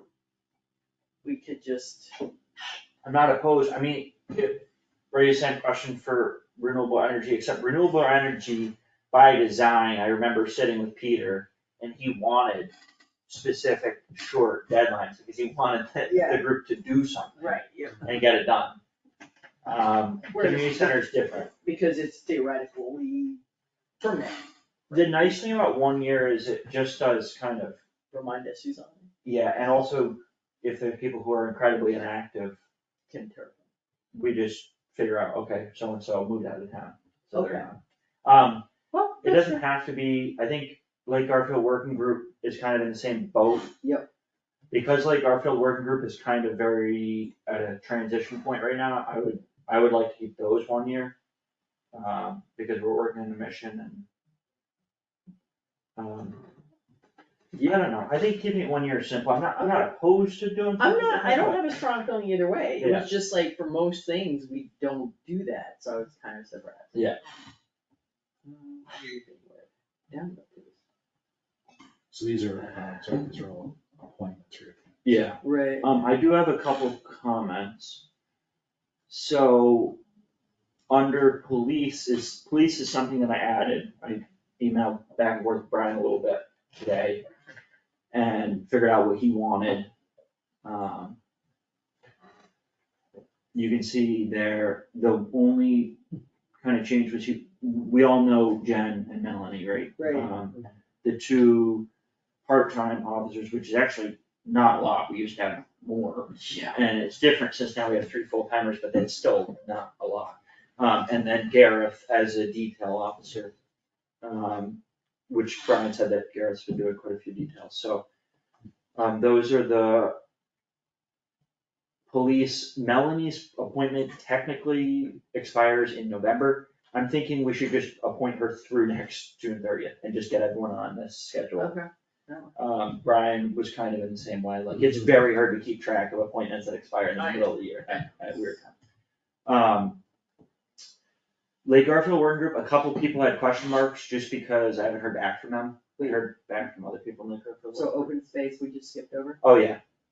We could just, I'm not opposed, I mean, if, raise a same question for renewable energy, except renewable energy by design, I remember sitting with Peter and he wanted specific short deadlines, because he wanted the, the Yeah. group to do something right, yeah, and get it done. Um, Whereas- community center is different. because it's theoretical, we permit, The nice thing about one year is it just does kind of, remind us who's on, it, yeah, and also if there are people who are incredibly inactive, can turn. we just figure out, okay, so and so moved out of town, so they're Okay. not. Um, Well, it doesn't have to be, I think Lake Garfield Working Group is kind of in the same boat. Yep. Because Lake Garfield Working Group is kind of very at a transition point right now, I would, I would like to keep those one year. Um, because we're working on a mission and. Um, yeah, I don't know, I think keeping it one year is simple, I'm not, I'm not opposed to doing. I'm not, I don't have a strong feeling either way, it Yeah. was just like for most things, we don't do that, so I was kind of surprised. Yeah. Um, what do you think, Lloyd? Down about this. So these are, uh, sorry, these are all appointments, right? Yeah, Right. Um, I do have a couple comments. So, under police is, police is something that I added, I emailed back and forth with Brian a little bit today. And figured out what he wanted. Um. You can see there, the only kind of change was you, we all know Jen and Melanie, right? Right. Um, The two part-time officers, which is actually not a lot, we used to have more. Yeah. And it's different since now we have three full-timers, but that's still not a lot. Um, and then Gareth as a detail officer. Um, which Brian said that Gareth's been doing quite a few details, so. Um, those are the. Police, Melanie's appointment technically expires in November. I'm thinking we should just appoint her through next June thirtieth and just get everyone on this schedule Okay. um, Brian was kind of in the same way, like, it's very hard to keep track of appointments that expire in the Right. middle of the year at, at weird times. Um. Lake Garfield Working Group, a couple people had question marks just because I haven't heard back from them, we heard back from other people in the group. for a So little- open space, we just skipped over. Oh, yeah,